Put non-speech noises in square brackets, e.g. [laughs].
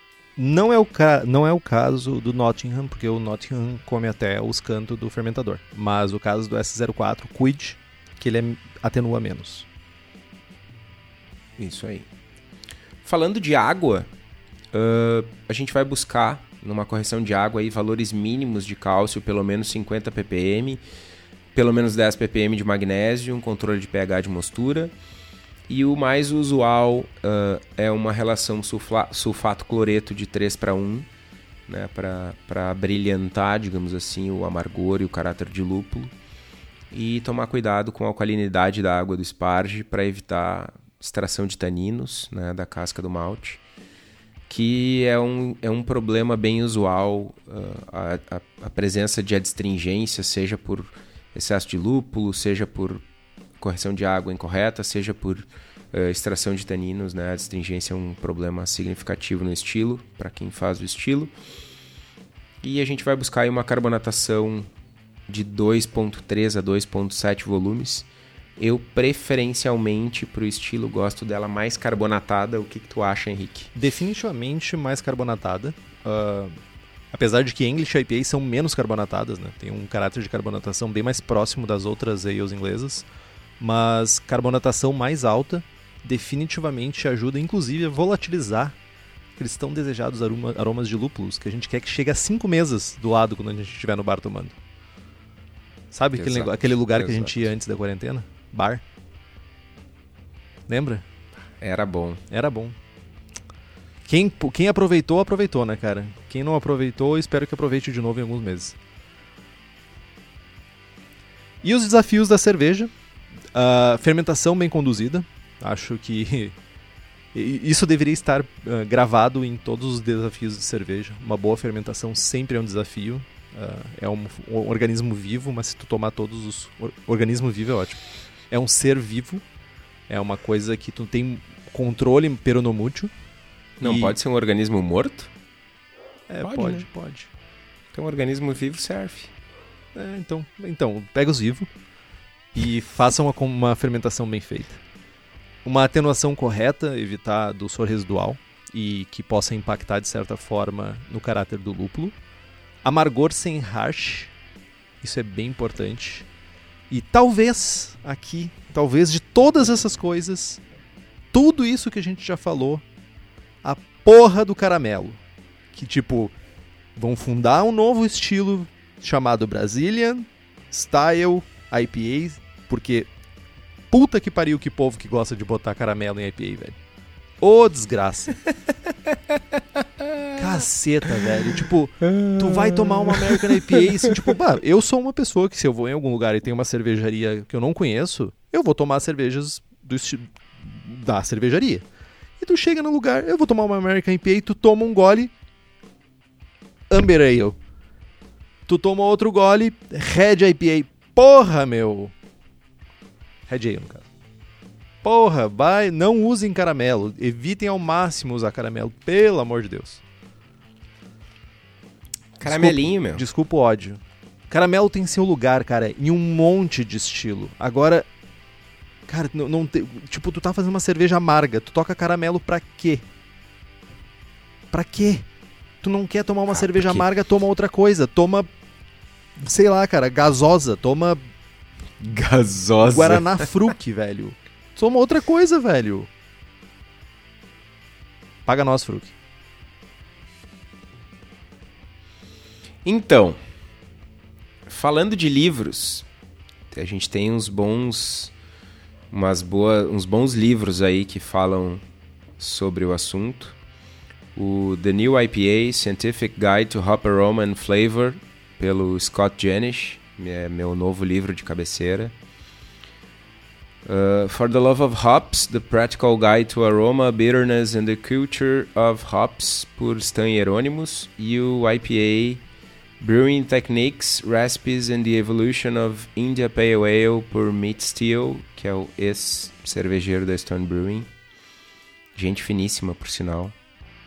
Não é, o não é o caso do Nottingham, porque o Nottingham come até os cantos do fermentador. Mas o caso do S04, cuide, que ele é, atenua menos. Isso aí. Falando de água, uh, a gente vai buscar numa correção de água aí, valores mínimos de cálcio, pelo menos 50 ppm, pelo menos 10 ppm de magnésio, um controle de pH de mostura. E o mais usual uh, é uma relação sulfato-cloreto de 3 para 1, né, para brilhantar, digamos assim, o amargor e o caráter de lúpulo. E tomar cuidado com a alcalinidade da água do esparge para evitar extração de taninos né, da casca do malte que é um, é um problema bem usual uh, a, a, a, presença de adstringência, seja por excesso de lúpulo, seja por correção de água incorreta, seja por uh, extração de taninos. Né? A adstringência é um problema significativo no estilo, para quem faz o estilo. E a gente vai buscar uma carbonatação de 2.3 a 2.7 volumes eu preferencialmente pro estilo gosto dela mais carbonatada. O que, que tu acha, Henrique? Definitivamente mais carbonatada. Uh, apesar de que English IPAs são menos carbonatadas, né? Tem um caráter de carbonatação bem mais próximo das outras ales inglesas. Mas carbonatação mais alta definitivamente ajuda, inclusive, a volatilizar aqueles tão desejados aroma, aromas de lúpulos que a gente quer que chegue a cinco mesas do lado quando a gente estiver no bar tomando. Sabe aquele, aquele lugar Exato. que a gente ia antes da quarentena? bar. Lembra? Era bom. Era bom. Quem, quem aproveitou, aproveitou, né, cara? Quem não aproveitou, espero que aproveite de novo em alguns meses. E os desafios da cerveja? Uh, fermentação bem conduzida. Acho que [laughs] isso deveria estar uh, gravado em todos os desafios de cerveja. Uma boa fermentação sempre é um desafio. Uh, é um, um, organismo vivo, mas se tu tomar todos os. Or organismo vivo é ótimo é um ser vivo, é uma coisa que tu tem controle peronomútil. Não e... pode ser um organismo morto? É, pode, pode. Né? pode. Então, um organismo vivo serve. É, então, então, pega os vivos e faça uma, uma fermentação bem feita. Uma atenuação correta, evitar do sor residual e que possa impactar de certa forma no caráter do lúpulo. Amargor sem harsh, isso é bem importante. E talvez aqui, talvez de todas essas coisas, tudo isso que a gente já falou, a porra do caramelo. Que tipo, vão fundar um novo estilo chamado Brazilian Style IPA, porque puta que pariu que povo que gosta de botar caramelo em IPA, velho. Ô, oh, desgraça. [laughs] Caceta, velho. Tipo, tu vai tomar uma American IPA assim, tipo, bah, eu sou uma pessoa que se eu vou em algum lugar e tem uma cervejaria que eu não conheço, eu vou tomar cervejas do da cervejaria. E tu chega no lugar, eu vou tomar uma American IPA e tu toma um gole Amber Ale. Tu toma outro gole Red IPA. Porra, meu. Red Ale, no caso. Porra, vai, não usem caramelo. Evitem ao máximo usar caramelo, pelo amor de Deus. Caramelinho, meu. Desculpa o ódio. Caramelo tem seu lugar, cara, em um monte de estilo. Agora, cara, não, não te- tipo, tu tá fazendo uma cerveja amarga, tu toca caramelo pra quê? Pra quê? Tu não quer tomar uma Ah, cerveja amarga, toma outra coisa. Toma, sei lá, cara, gasosa. Toma Gasosa. Guaraná Fruc, velho. Toma outra coisa, velho. Paga nós, Fruc. Então, falando de livros, a gente tem uns bons umas boa, uns bons livros aí que falam sobre o assunto. O The New IPA Scientific Guide to Hop Aroma and Flavor pelo Scott Janish, é meu novo livro de cabeceira. Uh, For the Love of Hops, The Practical Guide to Aroma, Bitterness and the Culture of Hops, por Stan Hieronymus. E o IPA Brewing Techniques, Recipes and the Evolution of India Pale Ale, por Meat Steel, que é o ex-cervejeiro da Stone Brewing. Gente finíssima, por sinal.